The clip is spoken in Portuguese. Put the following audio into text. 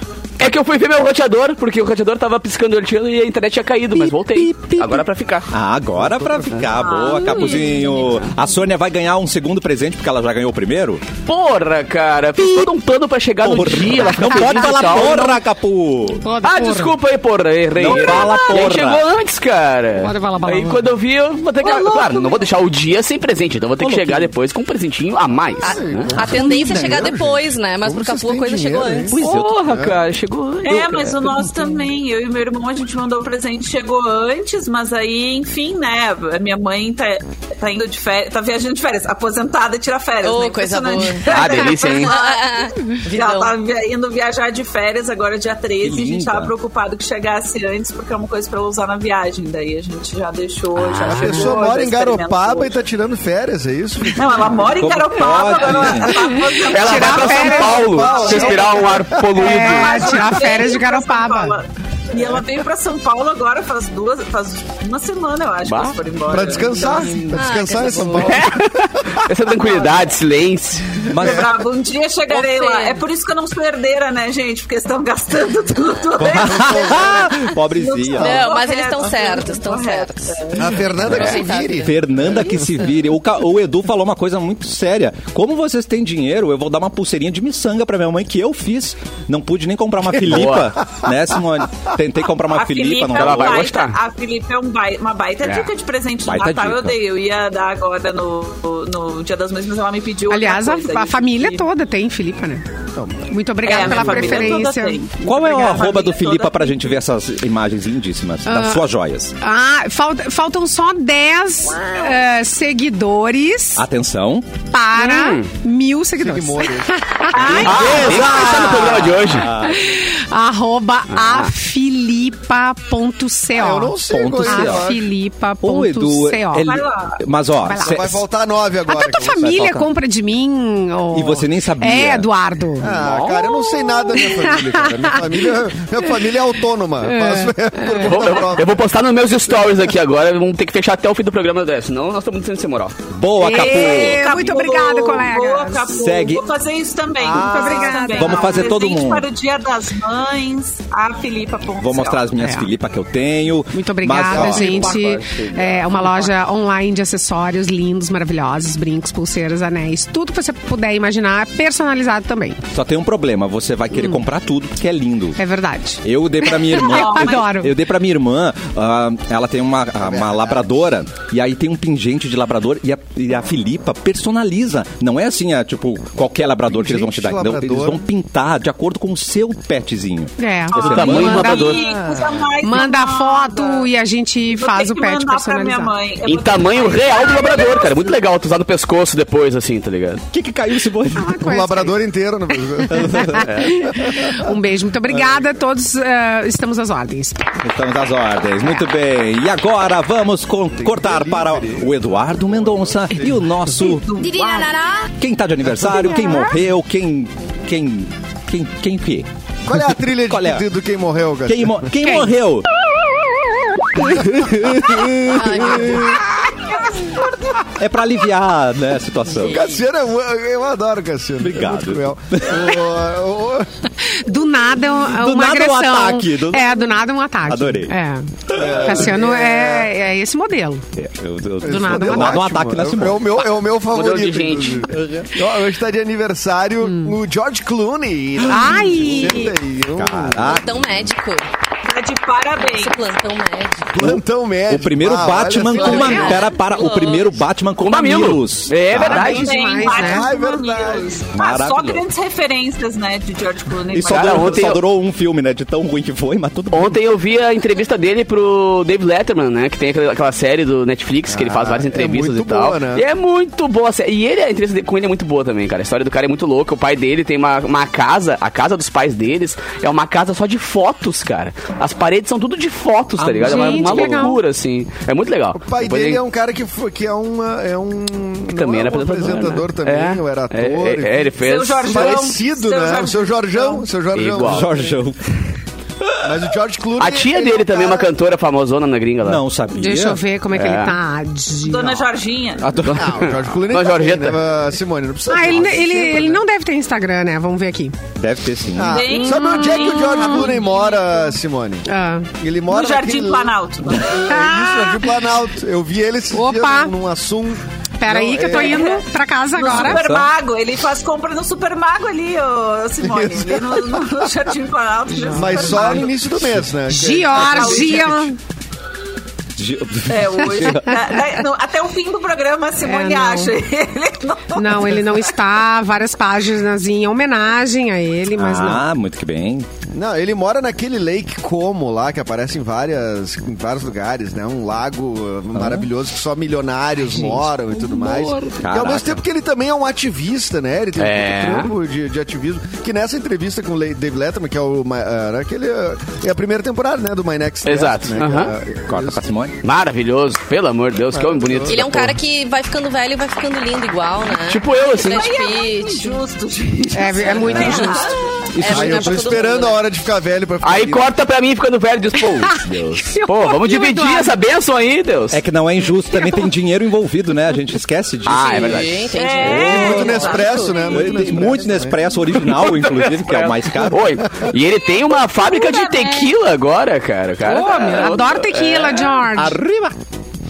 É que eu fui ver meu roteador, porque o roteador tava piscando olhando e a internet tinha caído, mas voltei. Agora é pra ficar. Ah, agora pra ficar. Boa, Capuzinho. A Sônia vai ganhar um segundo presente, porque ela já ganhou o primeiro. Porra, cara. Fiz todo um plano pra chegar no dia. Ela fica Não feliz pode e falar tal. porra, Capu. Toda Ah, porra. desculpa aí, porra. Errei. Não errei. fala E aí porra. chegou antes, cara. Pode falar, bala, Aí bala. quando eu vi, eu vou ter que. claro, não vou deixar o dia sem presente. Então vou ter que chegar depois com um presentinho a mais. né? A tendência é chegar depois, né? Mas Como pro vocês Capu a têm coisa chegou dinheiro, hein? antes. Pois é, eu tô- Porra, cara, chegou antes. É, cara. mas o nosso também. Eu e meu irmão, a gente mandou o presente, chegou antes, mas aí, enfim, né? a Minha mãe tá, tá indo de férias, tá viajando de férias, aposentada tira férias. Ô, né? coisa boa. Impressionante. Ah, delícia, é. hein? Ah, ah, ah. Ela Vidão. tá via- indo viajar de férias agora dia 13. A gente linda. tava preocupado que chegasse antes, porque é uma coisa pra ela usar na viagem. Daí a gente já deixou, já Ah, A chegou. pessoa já mora em Garopaba e experimentou. tá tirando férias, é isso? Não, ela mora em Como Garopaba, pode, agora ela né? tá aposentada. Ela Tirar vai pra São férias. Paulo Paulo, respirar um ar poluído. É, Ela tirar veio férias de pra São Garopaba. Paulo. E ela veio pra São Paulo agora faz duas, faz uma semana, eu acho, Bah. que eles foram embora. Pra descansar. Pra descansar em São Paulo. Essa tranquilidade, silêncio. Mas Então, bravo, um dia chegarei Ô, Fê. lá. É por isso que eu não sou herdeira, né, gente? Porque estão gastando tudo. né? ah, Pobrezinha. Não, mas eles estão certos, estão certos. A Fernanda que se Coitada. vire. Fernanda que se vire. O, Ca- o Edu falou uma coisa muito séria. Como vocês têm dinheiro, eu vou dar uma pulseirinha de miçanga pra minha mãe que eu fiz. Não pude nem comprar uma Filipa, né, Simone? Tentei comprar uma A Filipe Filipa, não é um ela dava. vai baita- gostar. A Filipe é um bai- uma baita É. dica de presente do Baita Natal. dica. Eu dei, eu ia dar agora no, no Dia das Mães, mas ela me pediu. outra Aliás, a, coisa, a e- família e- toda tem Filipa, né? Muito É, obrigada a pela minha família preferência. toda tem. Muito Qual é o obrigada, arroba do família Filipa toda pra tem. gente ver essas imagens lindíssimas das Ah. suas joias? Ah, falta- faltam só 10 eh, seguidores Ah, Atenção. para hum. mil seguidores. Ah, nem começar no programa de hoje. Arroba Ah. afilipa.co. Ah, Eu não sei. Ponto Goiás. C, ó. Ô, Edu, Afilipa.co. é- ele- Vai lá. mas ó, Vai lá. cê- Vai faltar nove agora. Até tua que eu vou família faltar. compra de mim. ô. E você nem sabia. É, Eduardo. Ah, cara, eu não sei nada da minha família, cara. Minha família, minha família é autônoma. Faço por Vou- conta eu, eu própria. vou postar nos meus stories aqui agora. Vamos ter que fechar até o fim do programa, né? senão nós estamos sendo sem moral. boa, Capu. Ê, É, Muito obrigada, Boa, boa, colega. Capu. Segue. Vou fazer isso também. Ah, Vamos fazer isso obrigada. também. Vamos fazer todo Presente mundo. para o Dia das Mães, a Filipa. Vou mostrar as minhas É. Filipa que eu tenho. Muito obrigada, Mas, ó, gente. É uma loja online de acessórios lindos, maravilhosos, brincos, pulseiras, anéis, tudo que você puder imaginar, personalizado também. Só tem um problema, você vai Hum. querer comprar tudo porque é lindo. É verdade. Eu dei pra minha irmã. Eu adoro. Eu dei pra minha irmã. ah, ela tem uma, ah, uma labradora. E aí tem um pingente de labrador. E a, e a Filipa personaliza. Não é assim, é, tipo, qualquer labrador que eles vão te dar. Pingente de Não, eles labrador. vão pintar de acordo com o seu petzinho. É. Tá tamanho do manda, labrador. manda a foto e a gente faz o pet Pra minha personalizado. mãe. Eu Em vou ter que tamanho mandar. real do labrador, cara. É Muito legal tu usar no pescoço depois, assim, tá ligado? O que, que caiu esse boi? Ah, Um conhece, labrador inteiro. No... cara. Um beijo, muito obrigada. Todos eh, estamos às ordens. Estamos às Então, ordens. Muito bem. E agora vamos con- cortar para o Eduardo Mendonça e o nosso. Quem tá de aniversário, quem morreu, quem. Quem. Quem. Quem. Quem, Qual é a trilha Qual é? de, do quem morreu, cara? quem, mo- quem morreu? Ai, meu Deus. É pra aliviar né, a situação. Cassiano, eu, eu adoro Cassiano. Obrigado. É muito cruel. O- o- o- Do nada um- Do nada uma um agressão. ataque, do- É, do nada um ataque. Adorei. É. Cassiano é, é esse modelo. É, eu- eu- Esse nada, modelo um ataque. ótimo. Um ataque na É o- Simone. É o meu, é o meu Modelo de favorito. gente. inclusive. Ó, Hoje tá de aniversário o George Clooney. Ai! 81. Caraca. Plantão Então, médico. Tá de parabéns. Esse plantão médico. Plantão médio. O primeiro Ah, Batman olha só. com uma- mamilos. Pera, para. O primeiro Batman com Com mamilo. mamilos. É verdade. Parabéns demais, né? vários Ah, é verdade. mamilos. Ah, só Maravilhoso. grandes referências, né, de George Clooney. Ah, E só, Cara, durou, ontem só eu- durou um filme, né? De tão ruim que foi, mas tudo bem. Ontem eu vi a entrevista dele pro Dave Letterman, né? Que tem aquela- aquela série do Netflix, que ele faz várias é entrevistas muito e tal. boa, né? E é muito boa a série. E ele, a entrevista dele, com ele é muito boa também, cara. A história do cara é muito louca. O pai dele tem uma, uma casa, a casa dos pais deles, é uma casa só de fotos, cara. As paredes são tudo de fotos, tá ligado? É uma, gente, uma que legal. loucura, assim. É muito legal. O pai dele é um cara que, foi, que é, uma, é um. também não era é um né? apresentador também, ou era ator. É, é, é, ele fez. Seu Jorge- Parecido, Seu né? Jorge- Ah, O seu Jorjão. Seu Jorjão. Igual. Jorjão. Mas o George Clooney... A tia ele dele um também é uma cara- cantora famosona na gringa lá. Não sabia. Deixa eu ver como é que ele É. tá. de- Dona Jorginha. A do- Ah, o George Clooney Não, tá bem, Jorgeta. né? Simone, não precisa... Ah, ele, Nossa, ele, sempre, ele né? não deve ter Instagram, né? Vamos ver aqui. Deve ter sim. Ah, Bem- sabe onde é que o George Clooney mora, Simone? Ah, Ele mora No Jardim naquele- Planalto. É, Isso, Jardim Planalto. Eu vi ele esse Opa. dia num, num assunto. pera aí Não, que eu tô é- indo pra casa agora. Super Mago, ele faz compra no Super Mago ali, ô Simone. Ali no, no, no Jardim é Planalto. no Mas Super só Mago. no início do mês, né? Georgia. Gi- É, hoje. Na- na- no- até o fim do programa, a Simone É, não. acha. Ele não... Não, ele não está. Várias páginas em homenagem a ele, mas não. Ah, muito que bem. Não, ele mora naquele Lake Como lá, que aparece em, várias, em vários lugares, né? Um lago uh, maravilhoso que só milionários moram e tudo mais. E ao Caraca. mesmo tempo que ele também é um ativista, né? Ele tem É. muito trampo de, de ativismo. Que nessa entrevista com o Le- Dave Letterman, que é o... ma- era aquele, uh, é a primeira temporada, né? Do My Next Guest, Exato. né, que Aham. era- Corta pra Simone. Maravilhoso, pelo amor de Deus, que homem bonito. Ele é um cara que vai ficando velho e vai ficando lindo igual, né? Tipo eu, assim. Brad Aí é muito Pitt. injusto, gente. Né? É, é muito injusto. É, Aí não é tá eu tô pra todo esperando mundo, a né? hora de ficar velho pra ficar Aí lindo. corta pra mim ficando velho e diz, pô, Ah, Deus. Pô, vamos E o dividir Eduardo? essa benção aí, Deus. É que não é injusto, também tem dinheiro envolvido, né? A gente esquece disso. Ah, é Tem verdade. Entendi. É. Muito Nespresso, né? Muito Tem muito Nespresso original, inclusive, que é o mais caro. Oi, e ele tem uma fábrica né? de tequila agora, cara. O cara é Ô, tá- meu, adoro tequila, George. Arriba!